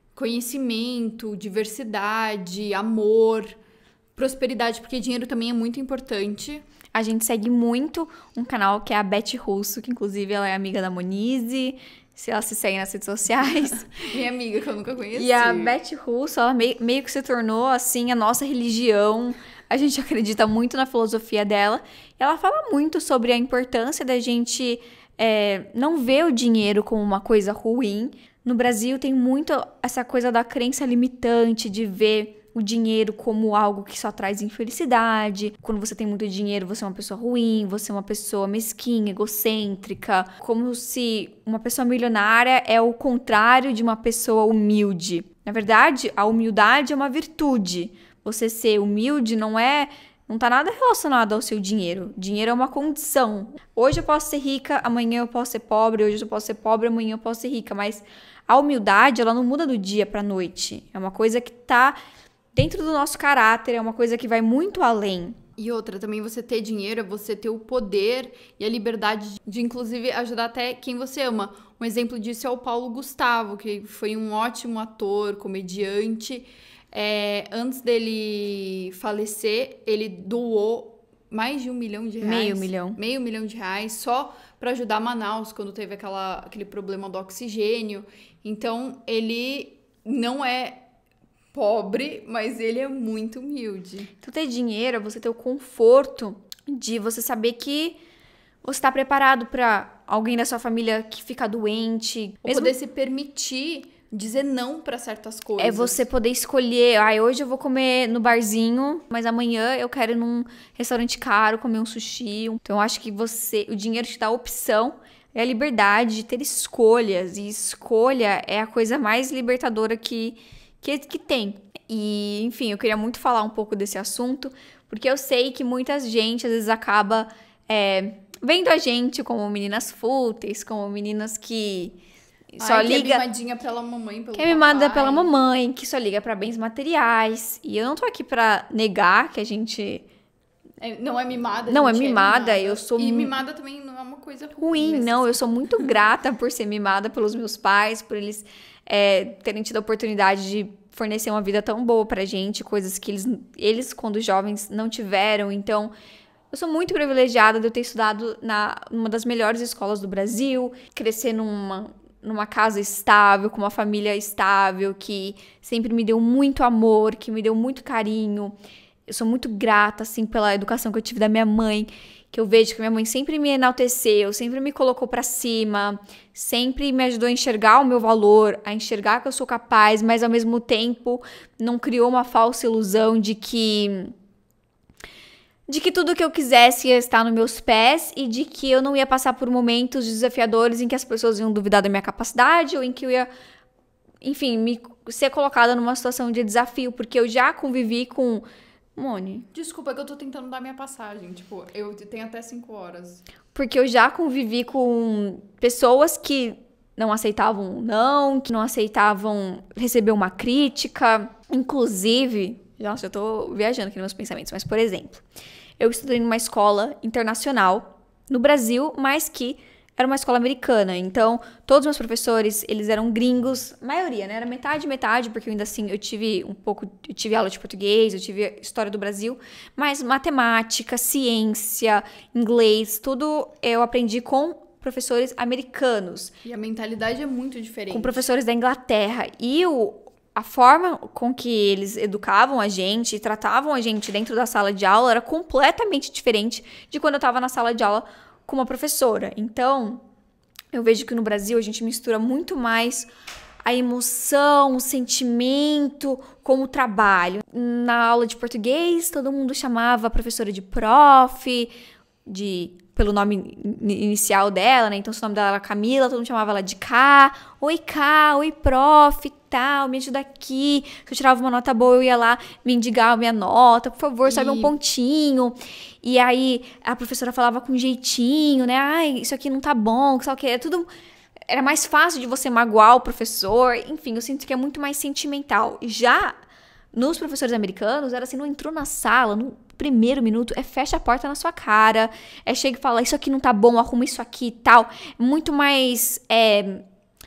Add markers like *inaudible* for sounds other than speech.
conhecimento, diversidade, amor, prosperidade, porque dinheiro também é muito importante. A gente segue muito um canal que é a Beth Russo, que inclusive ela é amiga da Monize. Se ela se segue nas redes sociais. *laughs* Minha amiga que eu nunca conheci. E a Beth Russo, ela meio, meio que se tornou, assim, a nossa religião. A gente *laughs* acredita muito na filosofia dela. Ela fala muito sobre a importância da gente é, não ver o dinheiro como uma coisa ruim. No Brasil tem muito essa coisa da crença limitante de ver o dinheiro como algo que só traz infelicidade. Quando você tem muito dinheiro, você é uma pessoa ruim, você é uma pessoa mesquinha, egocêntrica, como se uma pessoa milionária é o contrário de uma pessoa humilde. Na verdade, a humildade é uma virtude. Você ser humilde não é não tá nada relacionado ao seu dinheiro. Dinheiro é uma condição. Hoje eu posso ser rica, amanhã eu posso ser pobre, hoje eu posso ser pobre, amanhã eu posso ser rica, mas a humildade, ela não muda do dia pra noite. É uma coisa que tá dentro do nosso caráter, é uma coisa que vai muito além. E outra, também você ter dinheiro é você ter o poder e a liberdade de, inclusive, ajudar até quem você ama. Um exemplo disso é o Paulo Gustavo, que foi um ótimo ator, comediante. É, antes dele falecer, ele doou mais de um milhão de reais. Meio milhão. Meio milhão de reais só para ajudar Manaus quando teve aquela, aquele problema do oxigênio. Então, ele não é pobre, mas ele é muito humilde. Então, ter dinheiro é você ter o conforto de você saber que você está preparado para alguém da sua família que fica doente. Ou Mesmo poder se permitir dizer não para certas coisas. é você poder escolher, ah, hoje eu vou comer no barzinho, mas amanhã eu quero ir num restaurante caro comer um sushi. Então, eu acho que você, o dinheiro te dá a opção é a liberdade de ter escolhas. E escolha é a coisa mais libertadora que, que, que tem. E, enfim, eu queria muito falar um pouco desse assunto, porque eu sei que muita gente às vezes acaba é, vendo a gente como meninas fúteis, como meninas que só Ai, liga. Que é mimadinha pela mamãe, pelo Que é mimada papai. pela mamãe, que só liga pra bens materiais. E eu não tô aqui pra negar que a gente É, não é mimada. Não, é gente, mimada, eu sou E mimada também não é uma coisa ruim. ruim, não. Eu sou muito *laughs* grata por ser mimada pelos meus pais, por eles é, terem tido a oportunidade de fornecer uma vida tão boa pra gente, coisas que eles, eles quando jovens, não tiveram. Então, eu sou muito privilegiada de eu ter estudado na numa das melhores escolas do Brasil, crescer numa, numa casa estável, com uma família estável, que sempre me deu muito amor, que me deu muito carinho. Eu sou muito grata, assim, pela educação que eu tive da minha mãe, que eu vejo que minha mãe sempre me enalteceu, sempre me colocou pra cima, sempre me ajudou a enxergar o meu valor, a enxergar que eu sou capaz, mas ao mesmo tempo não criou uma falsa ilusão de que de que tudo que eu quisesse ia estar nos meus pés e de que eu não ia passar por momentos desafiadores em que as pessoas iam duvidar da minha capacidade ou em que eu ia, enfim, me ser colocada numa situação de desafio, porque eu já convivi com Mone, Desculpa, é que eu tô tentando dar minha passagem. Tipo, eu tenho até 5 horas. porque eu já convivi com pessoas que não aceitavam não, que não aceitavam receber uma crítica, inclusive, nossa, eu tô viajando aqui nos meus pensamentos, mas por exemplo, eu estudei numa escola internacional no Brasil, mas que era uma escola americana. Então, todos os meus professores, eles eram gringos, maioria, né? Era metade, metade, porque eu ainda assim, eu tive um pouco, eu tive aula de português, eu tive história do Brasil, mas matemática, ciência, inglês, tudo eu aprendi com professores americanos. E a mentalidade é muito diferente. Com professores da Inglaterra. E o, a forma com que eles educavam a gente e tratavam a gente dentro da sala de aula era completamente diferente de quando eu estava na sala de aula com uma professora. Então, eu vejo que no Brasil a gente mistura muito mais a emoção, o sentimento com o trabalho. Na aula de português, todo mundo chamava a professora de prof, de pelo nome inicial dela, né? Então, se o nome dela era Camila, todo mundo chamava ela de K. Oi, K, oi, prof, tal, me ajuda aqui. Se eu tirava uma nota boa, eu ia lá mendigar a minha nota, por favor, sobe e... um pontinho. E aí, a professora falava com jeitinho, né? Ai, isso aqui não tá bom, que o que, é tudo... Era mais fácil de você magoar o professor. Enfim, eu sinto que é muito mais sentimental. Já nos professores americanos, era assim, não entrou na sala, no primeiro minuto, é fecha a porta na sua cara, é chega e fala, isso aqui não tá bom, arruma isso aqui e tal. Muito mais é,